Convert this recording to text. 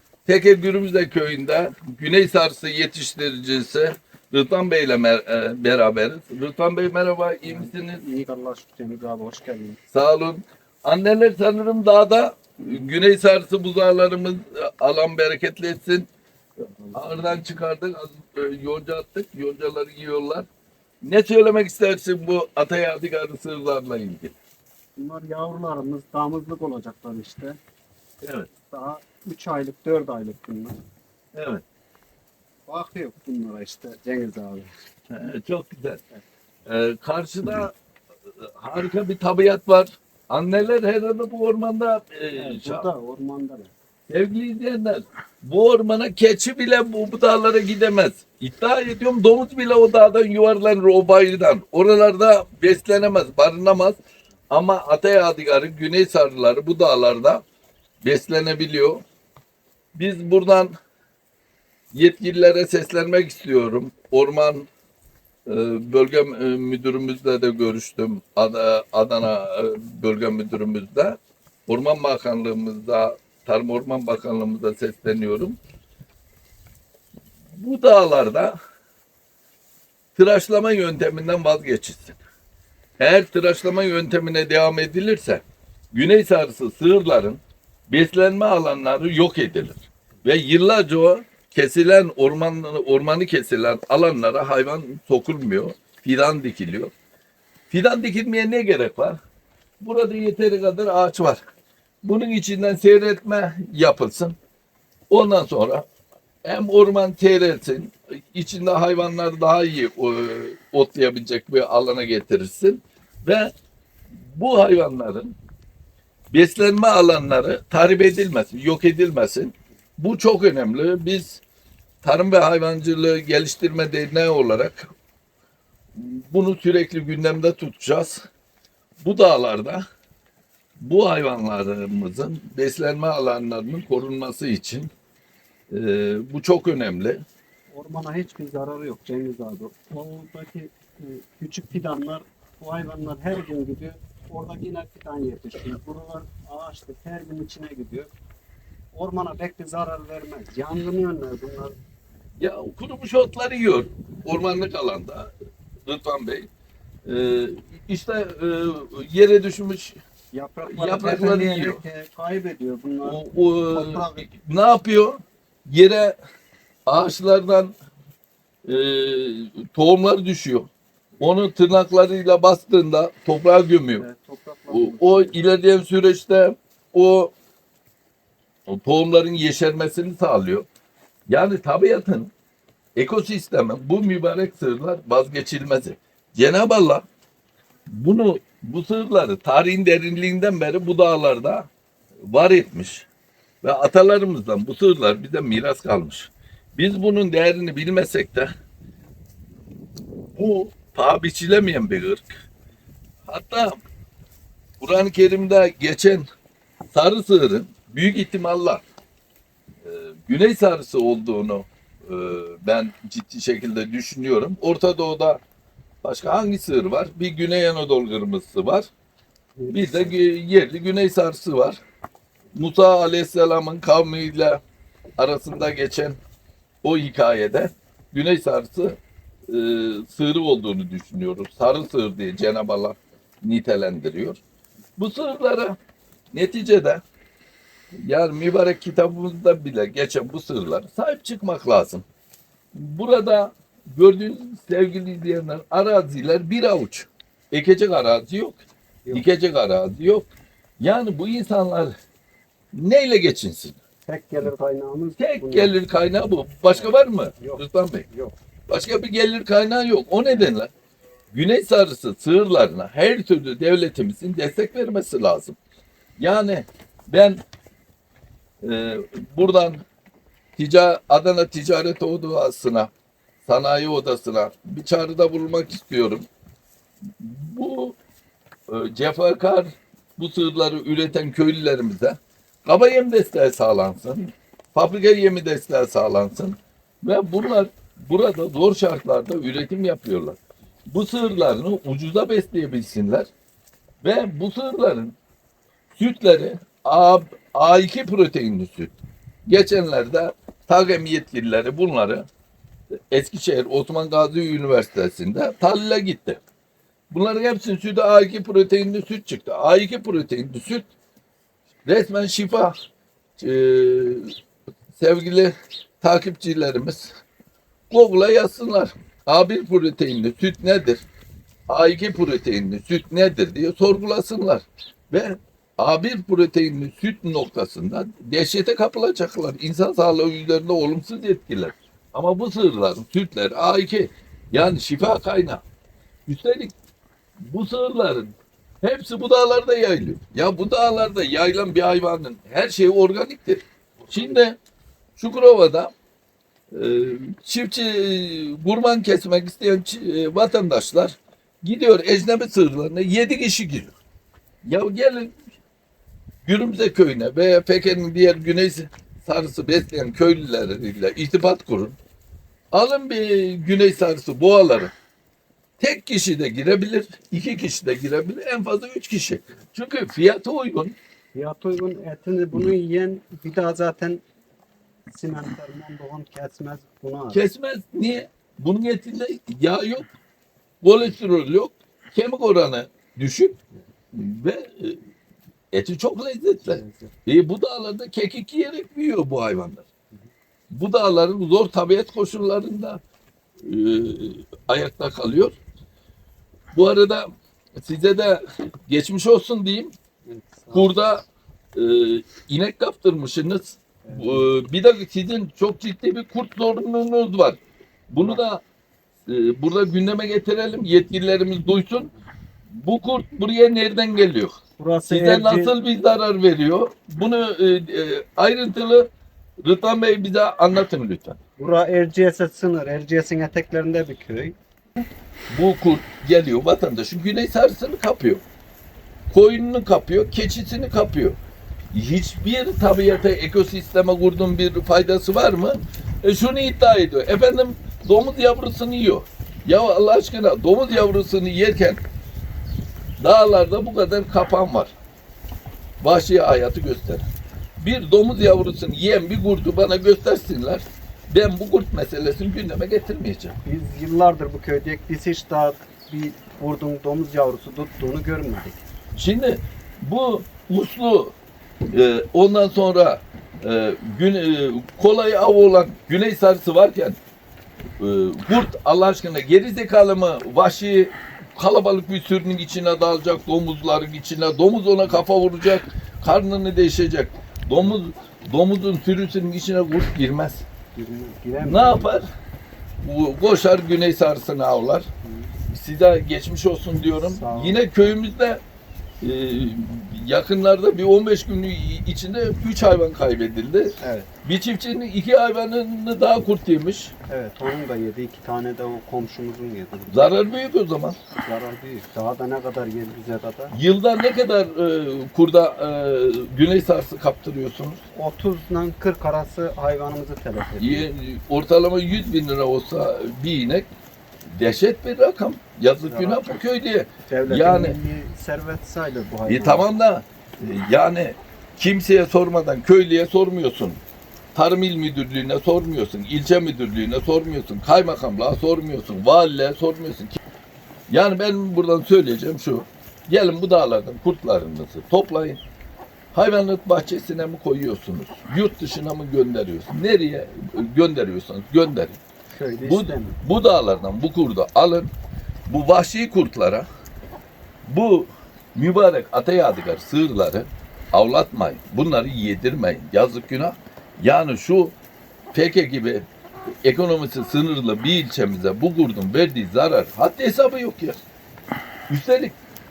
Teke Gürümüzde köyünde Güney Sarısı yetiştiricisi Rıdvan Bey ile mer- e, beraberiz. Rıdvan Bey merhaba, iyi misiniz? İyi Allah şükür Cengiz abi hoş geldin. Sağ olun. Anneler sanırım dağda Güney Sarısı buzağlarımız e, alan bereketli etsin. Ağırdan çıkardık, az, e, yonca attık, yoncaları yiyorlar. Ne söylemek istersin bu Atay Adigarı sığırlarla ilgili? Bunlar yavrularımız damızlık olacaklar işte. Evet, Daha 3 aylık 4 aylık bunlar. evet. Bakıyor bunlara işte Cengiz abi. Ee, Çok güzel. Ee, karşıda e, harika bir tabiat var. Anneler herhalde bu ormanda e, Evet, şa- burada ormanda da. sevgili izleyenler bu ormana keçi bile bu, bu dağlara gidemez. İddia ediyorum domuz bile o dağdan yuvarlanır o bayırdan. Oralarda beslenemez, barınamaz. Ama Atay Adigarı, Güney Sarıları bu dağlarda beslenebiliyor. Biz buradan yetkililere seslenmek istiyorum. Orman e, bölge e, müdürümüzle de görüştüm. Ad- Adana e, bölge müdürümüzle. Orman Bakanlığımızda, Tarım Orman Bakanlığımıza sesleniyorum. Bu dağlarda tıraşlama yönteminden vazgeçilsin. Eğer tıraşlama yöntemine devam edilirse güney sarısı sığırların beslenme alanları yok edilir. Ve yıllarca o kesilen orman, ormanı kesilen alanlara hayvan sokulmuyor. Fidan dikiliyor. Fidan dikilmeye ne gerek var? Burada yeteri kadar ağaç var. Bunun içinden seyretme yapılsın. Ondan sonra hem orman seyretsin, içinde hayvanlar daha iyi e, otlayabilecek bir alana getirirsin ve bu hayvanların beslenme alanları tahrip edilmesin, yok edilmesin. Bu çok önemli. Biz Tarım ve Hayvancılığı Geliştirme Derneği olarak bunu sürekli gündemde tutacağız. Bu dağlarda bu hayvanlarımızın beslenme alanlarının korunması için e, bu çok önemli. Ormana hiçbir zararı yok Cengiz abi. Oradaki e, küçük fidanlar bu hayvanlar her gün gidiyor. Orada yine fidan yetişiyor. Buralar ağaçlı her gün içine gidiyor. Ormana pek bir zarar vermez. Yangını önler bunlar. Ya kurumuş otları yiyor ormanlık alanda Rıdvan Bey. E, işte e, yere düşmüş Yaprakları, Yaprakları yiyor. e, kaybediyor bunlar. o, o- Toprak. ne yapıyor? Yere ağaçlardan e, tohumlar düşüyor. Onu tırnaklarıyla bastığında toprağa gömüyor. e, topraklar O, o ilerleyen süreçte o, o tohumların yeşermesini sağlıyor. Yani tabiatın ekosistemin bu mübarek sığırlar vazgeçilmezi. Cenab-ı Allah bunu bu sığırları tarihin derinliğinden beri bu dağlarda var etmiş. Ve atalarımızdan bu sığırlar bize miras kalmış. Biz bunun değerini bilmesek de bu paha biçilemeyen bir ırk. Hatta Kur'an-ı Kerim'de geçen sarı sığırın büyük ihtimalle e, güney sarısı olduğunu e, ben ciddi şekilde düşünüyorum. Orta Doğu'da başka hangi sığır var? Bir Güney Anadolu kırmızısı var. Bir de yerli güney sarısı var. Musa Aleyhisselam'ın kavmiyle arasında geçen o hikayede güney sarısı e, sığırı olduğunu düşünüyoruz. Sarı sığır diye Cenab-ı Allah nitelendiriyor. Bu sığırlara neticede yani mübarek kitabımızda bile geçen bu sığırlara sahip çıkmak lazım. Burada gördüğünüz sevgili izleyenler araziler bir avuç. Ekecek arazi yok. Yok. Dikecek arazi yok. Yani bu insanlar neyle geçinsin? Tek gelir kaynağımız Tek bunlar. gelir kaynağı bu. Başka var mı? Yok. Rıdvan Bey. Yok. Başka bir gelir kaynağı yok. O nedenle Güney Sarısı sığırlarına her türlü devletimizin destek vermesi lazım. Yani ben e, buradan tica Adana Ticaret Odası'na, Sanayi Odası'na bir çağrıda bulunmak istiyorum. Bu e, cefakar bu sığırları üreten köylülerimize kaba yem desteği sağlansın, fabrika yemi desteği sağlansın ve bunlar burada zor şartlarda üretim yapıyorlar. Bu sığırlarını ucuza besleyebilsinler ve bu sığırların sütleri ab, A2 proteinli süt. Geçenlerde TAGEM yetkilileri bunları Eskişehir Osman Gazi Üniversitesi'nde tahlile gitti. Bunların hepsinin sütü A2 proteinli süt çıktı. A2 proteinli süt resmen şifa. Ee, sevgili takipçilerimiz Google'a yazsınlar. A1 proteinli süt nedir? A2 proteinli süt nedir diye sorgulasınlar. Ve A1 proteinli süt noktasında dehşete kapılacaklar. İnsan sağlığı üzerinde olumsuz etkiler. Ama bu sığırların sütler A2 yani şifa kaynağı. Üstelik bu sığırların hepsi bu dağlarda yayılıyor. Ya bu dağlarda yayılan bir hayvanın her şeyi organiktir. Şimdi Çukurova'da çiftçi e, kurban kesmek isteyen e, vatandaşlar gidiyor ecnebi sığırlarına yedi kişi giriyor. Ya gelin Gürümze köyüne veya Peken'in diğer güney sarısı besleyen köylüleriyle irtibat kurun. Alın bir güney sarısı boğaları. Tek kişi de girebilir, iki kişi de girebilir, en fazla üç kişi. Çünkü fiyatı uygun. Fiyat uygun etini bunu yiyen bir daha zaten simenter, mondoğun kesmez bunu arar. Kesmez. Niye? Bunun etinde yağ yok, kolesterol yok, kemik oranı düşük ve e, eti çok lezzetli. E, bu dağlarda kekik yiyerek büyüyor bu hayvanlar. Bu dağların zor tabiat koşullarında e, ayakta kalıyor. Bu arada size de geçmiş olsun diyeyim. Burada e, inek kaptırmışsınız. E, bir de sizin çok ciddi bir kurt sorununuz var. Bunu da e, burada gündeme getirelim. Yetkililerimiz duysun. Bu kurt buraya nereden geliyor? Burası Size Erci- nasıl bir zarar veriyor? Bunu e, e, ayrıntılı Rıdvan Bey bize anlatın lütfen. Bura Erciyes'e sınır. Erciyes'in eteklerinde bir köy. Bu kurt geliyor vatandaşın güney sarısını kapıyor. Koyununu kapıyor, keçisini kapıyor. Hiçbir tabiata, ekosisteme kurduğun bir faydası var mı? E şunu iddia ediyor. Efendim domuz yavrusunu yiyor. Ya Allah aşkına domuz yavrusunu yerken dağlarda bu kadar kapan var. Vahşi hayatı göster. Bir domuz yavrusunu yiyen bir kurdu bana göstersinler. Ben bu kurt meselesini gündeme getirmeyeceğim. Biz yıllardır bu köydeyik. Biz hiç daha bir vurdum domuz yavrusu tuttuğunu görmedik. Şimdi bu muslu e, ondan sonra e, gün, e, kolay av olan güney sarısı varken e, kurt Allah aşkına geri zekalı mı vahşi kalabalık bir sürünün içine dalacak domuzların içine domuz ona kafa vuracak karnını deşecek domuz domuzun sürüsünün içine kurt girmez. Giremez. Ne yapar? Koşar güney sarısını avlar. Size geçmiş olsun diyorum. Yine köyümüzde e, yakınlarda bir 15 gün içinde 3 hayvan kaybedildi. Evet. Bir çiftçinin iki hayvanını daha kurt yemiş. Evet onun da yedi. iki tane de o komşumuzun yedi. Zarar büyük o zaman. Zarar büyük. Daha da ne kadar yer bize kadar? Yılda ne kadar e, kurda e, güney sarısı kaptırıyorsunuz? 30 ile 40 arası hayvanımızı telef ediyor. Ortalama 100 bin lira olsa bir inek dehşet bir rakam. Yazık Ya. günah bu köylüye. Devletin Yani- servet sayılır bu hayvan. E tamam da e, yani kimseye sormadan köylüye sormuyorsun. Tarım İl Müdürlüğü'ne sormuyorsun, ilçe müdürlüğüne sormuyorsun, kaymakamlığa sormuyorsun, valiliğe sormuyorsun. Yani ben buradan söyleyeceğim şu. Gelin bu dağlardan kurtlarınızı toplayın. Hayvanat bahçesine mi koyuyorsunuz? Yurt dışına mı gönderiyorsunuz? Nereye gönderiyorsanız gönderin. Köyde Bu, bu dağlardan bu kurdu alın. Bu vahşi kurtlara bu mübarek ata yadigar sığırları avlatmayın. Bunları yedirmeyin. Yazık günah. Yani şu Peke gibi ekonomisi sınırlı bir ilçemize bu kurdun verdiği zarar haddi hesabı yok ya. Üstelik